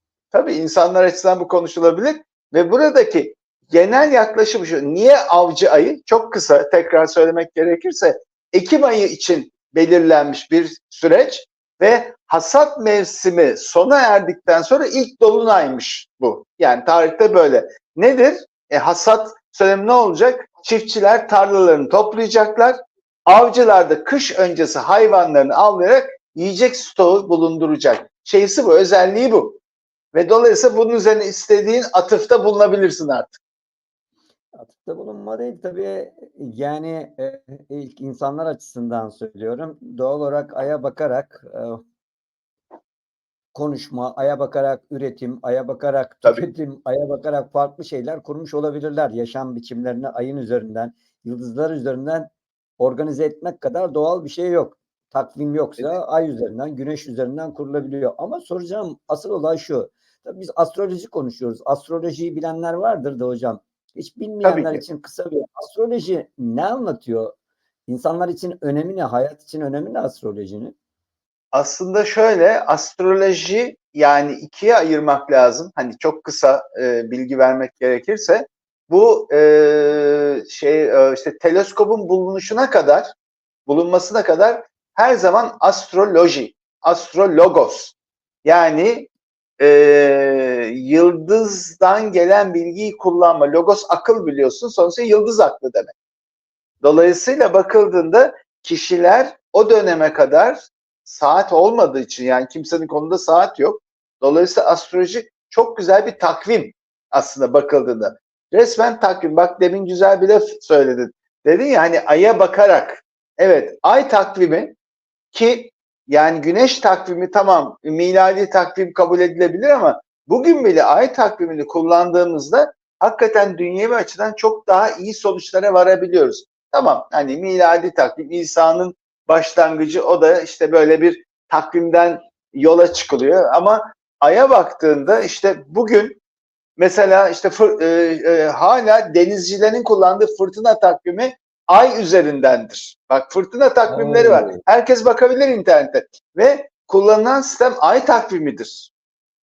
Tabii insanlar açısından bu konuşulabilir ve buradaki genel yaklaşım şu. Niye avcı ayı? Çok kısa tekrar söylemek gerekirse Ekim ayı için belirlenmiş bir süreç ve hasat mevsimi sona erdikten sonra ilk dolunaymış bu. Yani tarihte böyle. Nedir? E, hasat söylemi ne olacak? Çiftçiler tarlalarını toplayacaklar. Avcılar da kış öncesi hayvanlarını avlayarak yiyecek stoğu bulunduracak. Şeysi bu, özelliği bu. Ve dolayısıyla bunun üzerine istediğin atıfta bulunabilirsin artık. Atıfta bulunma değil tabii yani e, ilk insanlar açısından söylüyorum. Doğal olarak aya bakarak e, konuşma, aya bakarak üretim, aya bakarak Tabii. tüketim, aya bakarak farklı şeyler kurmuş olabilirler. Yaşam biçimlerini ayın üzerinden, yıldızlar üzerinden organize etmek kadar doğal bir şey yok. Takvim yoksa ay üzerinden, güneş üzerinden kurulabiliyor. Ama soracağım asıl olay şu. Tabii biz astroloji konuşuyoruz. Astrolojiyi bilenler vardır da hocam. Hiç bilmeyenler için kısa bir astroloji ne anlatıyor? İnsanlar için önemi ne? Hayat için önemi ne astrolojinin? Aslında şöyle astroloji yani ikiye ayırmak lazım. Hani çok kısa e, bilgi vermek gerekirse bu e, şey e, işte teleskopun bulunuşuna kadar bulunmasına kadar her zaman astroloji, astrologos yani e, yıldızdan gelen bilgiyi kullanma. Logos akıl biliyorsun. Sonuçta yıldız aklı demek. Dolayısıyla bakıldığında kişiler o döneme kadar saat olmadığı için yani kimsenin konuda saat yok. Dolayısıyla astroloji çok güzel bir takvim aslında bakıldığında. Resmen takvim. Bak demin güzel bir laf söyledin. Dedin ya hani aya bakarak. Evet ay takvimi ki yani güneş takvimi tamam miladi takvim kabul edilebilir ama bugün bile ay takvimini kullandığımızda hakikaten dünyevi açıdan çok daha iyi sonuçlara varabiliyoruz. Tamam hani miladi takvim İsa'nın başlangıcı o da işte böyle bir takvimden yola çıkılıyor ama aya baktığında işte bugün mesela işte fır, e, e, hala denizcilerin kullandığı fırtına takvimi ay üzerindendir. Bak fırtına takvimleri var. Herkes bakabilir internette ve kullanılan sistem ay takvimidir.